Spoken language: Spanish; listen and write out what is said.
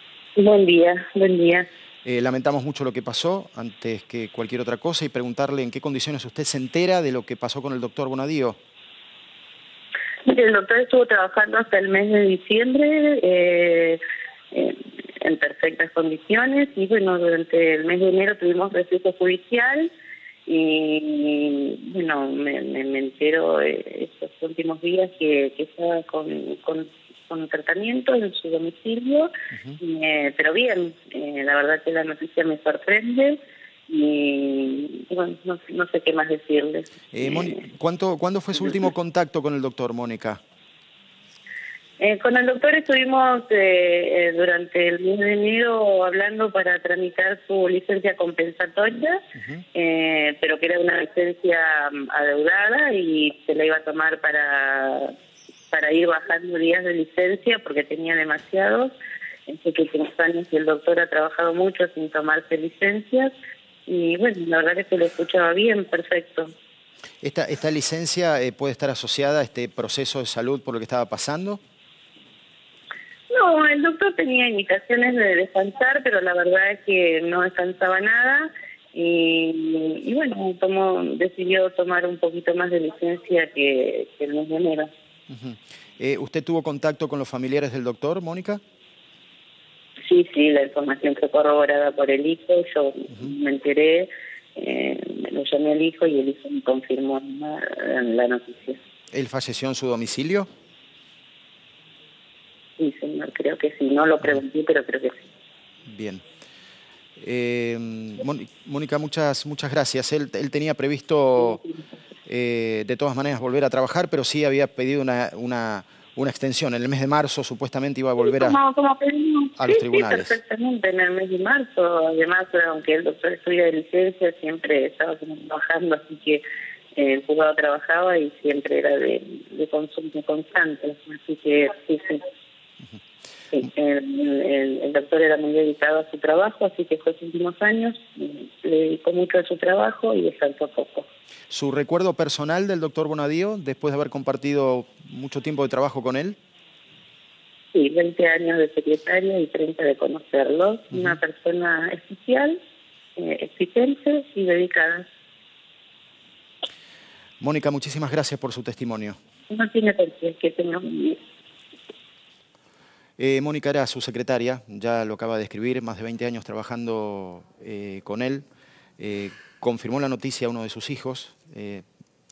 Buen día, buen día. Eh, lamentamos mucho lo que pasó, antes que cualquier otra cosa, y preguntarle en qué condiciones usted se entera de lo que pasó con el doctor Bonadío. el doctor estuvo trabajando hasta el mes de diciembre en perfectas condiciones y bueno, durante el mes de enero tuvimos receso judicial y bueno, me, me, entero estos últimos días que, que estaba con, con, con tratamiento en su domicilio, eh, pero bien, eh, la verdad que la noticia me sorprende y bueno, no, no sé qué más decirles. Eh, ¿cuánto, ¿Cuándo fue su último contacto con el doctor, Mónica? Eh, con el doctor estuvimos eh, eh, durante el mes de enero hablando para tramitar su licencia compensatoria, eh, pero que era una licencia mm, adeudada y se la iba a tomar para, para ir bajando días de licencia porque tenía demasiados. En que últimos años el doctor ha trabajado mucho sin tomarse licencias y bueno, la verdad que se lo escuchaba bien, perfecto. ¿Esta, esta licencia puede estar asociada a este proceso de salud por lo que estaba pasando? No, el doctor tenía indicaciones de descansar, pero la verdad es que no descansaba nada y, bueno, tomó, decidió tomar un poquito más de licencia que, el mes de enero. Eh, ¿Usted tuvo contacto con los familiares del doctor, Mónica? Sí, sí, la información fue corroborada por el hijo, yo me enteré, eh, lo llamé al hijo y el hijo me confirmó la noticia. ¿Él falleció en su domicilio? Sí, señor, creo que sí. No lo pregunté, pero creo que sí. Bien. Eh, Mónica, muchas, muchas gracias. Él, él tenía previsto, eh, de todas maneras, volver a trabajar, pero sí había pedido una, una, una extensión. En el mes de marzo, supuestamente, iba a volver a, a los tribunales. Sí, perfectamente, en el mes de marzo. Además, aunque el doctor estudia de licencia, siempre estaba trabajando, así que eh, el juzgado trabajaba y siempre era de, de consumo constante. Así que, sí, sí. Sí, el, doctor era muy dedicado a su trabajo, así que estos últimos años le dedicó mucho a su trabajo y descansó poco. ¿Su recuerdo personal del doctor Bonadío, después de haber compartido mucho tiempo de trabajo con él? Sí, 20 años de secretaria y 30 de conocerlo. Una persona especial, eh, exigente y dedicada. Mónica, muchísimas gracias por su testimonio. No tiene que tenga un eh, Mónica era su secretaria, ya lo acaba de escribir, más de 20 años trabajando eh, con él. Eh, confirmó la noticia a uno de sus hijos.